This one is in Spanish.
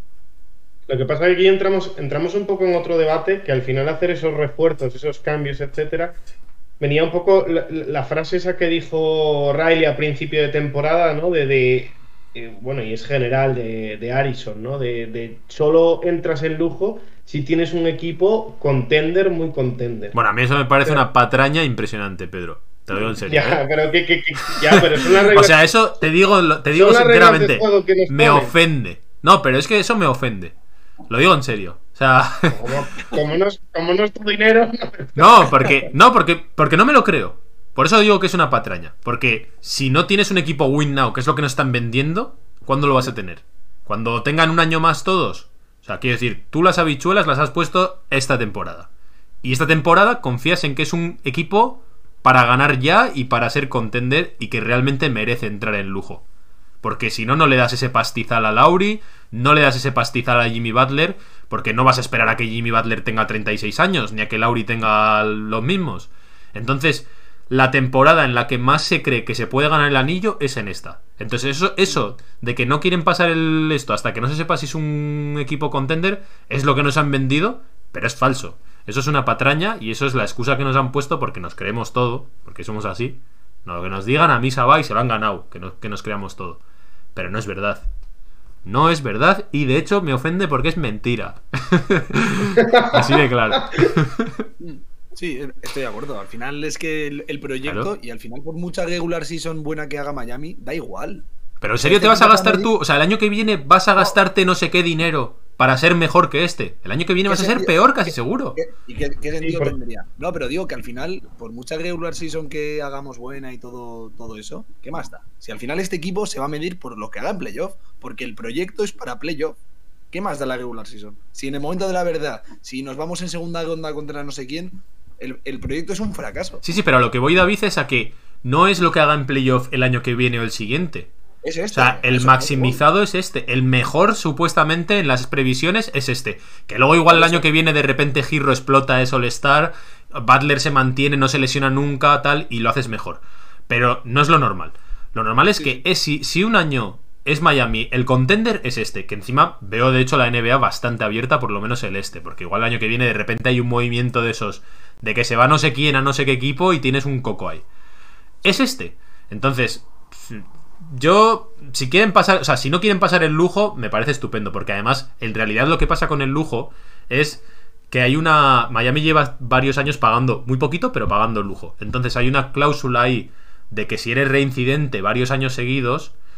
Lo que pasa es que aquí entramos, entramos un poco en otro debate, que al final hacer esos refuerzos, esos cambios, etcétera, venía un poco la, la frase esa que dijo Riley a principio de temporada, ¿no? De, de, eh, bueno, y es general de, de Harrison, ¿no? De, de solo entras en lujo si tienes un equipo contender, muy contender. Bueno, a mí eso me parece Pero- una patraña impresionante, Pedro. Te lo digo en serio. ya, ¿eh? pero que, que- que- ya, pero son las O sea, eso te digo, te digo sinceramente, me ofende. No, pero es que eso me ofende. Lo digo en serio. O sea, como, como no, es- como no es tu dinero, no, porque no, porque porque no me lo creo. Por eso digo que es una patraña, porque si no tienes un equipo win now, que es lo que nos están vendiendo, ¿cuándo lo vas a tener? Cuando tengan un año más todos. O sea, quiero decir, tú las habichuelas las has puesto esta temporada. Y esta temporada confías en que es un equipo para ganar ya y para ser contender y que realmente merece entrar en lujo. Porque si no, no le das ese pastizal a Lauri, no le das ese pastizal a Jimmy Butler, porque no vas a esperar a que Jimmy Butler tenga 36 años, ni a que Lauri tenga los mismos. Entonces, la temporada en la que más se cree que se puede ganar el anillo es en esta. Entonces, eso, eso de que no quieren pasar el esto hasta que no se sepa si es un equipo contender, es lo que nos han vendido, pero es falso. Eso es una patraña y eso es la excusa que nos han puesto porque nos creemos todo, porque somos así. No, lo que nos digan a misa va y se lo han ganado, que, no- que nos creamos todo. Pero no es verdad. No es verdad y de hecho me ofende porque es mentira. Así de claro. Sí, estoy de acuerdo. Al final es que el, el proyecto, Claro. y al final, por mucha regular season buena que haga Miami, da igual. Pero en serio te vas a gastar tú, o sea, el año que viene vas a gastarte no sé qué dinero para ser mejor que este. El año que viene ¿Qué vas a ser sentido- peor casi seguro. ¿Qué- ¿Y qué, qué sentido por- tendría? No, pero digo que al final, por mucha regular season que hagamos buena y todo, todo eso, ¿qué más da? Si al final este equipo se va a medir por lo que haga en playoff, porque el proyecto es para playoff. ¿Qué más da la regular season? Si en el momento de la verdad, si nos vamos en segunda ronda contra no sé quién, el, el proyecto es un fracaso. Sí, sí, pero a lo que voy David es a que no es lo que haga en playoff el año que viene o el siguiente. Es O esto. sea, el maximizado es este. El mejor, supuestamente, en las previsiones es este. Que luego, igual, el año que viene, de repente, Giro explota, es All-Star. Butler se mantiene, no se lesiona nunca, tal, y lo haces mejor. Pero no es lo normal. Lo normal es que es, si, si un año es Miami, el contender es este. Que encima veo, de hecho, la NBA bastante abierta, por lo menos el este. Porque igual el año que viene, de repente, hay un movimiento de esos. De que se va no sé quién a no sé qué equipo y tienes un coco ahí. Es este. Entonces, yo, si quieren pasar, o sea, si no quieren pasar el lujo, me parece estupendo, porque además, en realidad lo que pasa con el lujo es que hay una... Miami lleva varios años pagando, muy poquito, pero pagando el lujo. Entonces hay una cláusula ahí de que si eres reincidente varios años seguidos,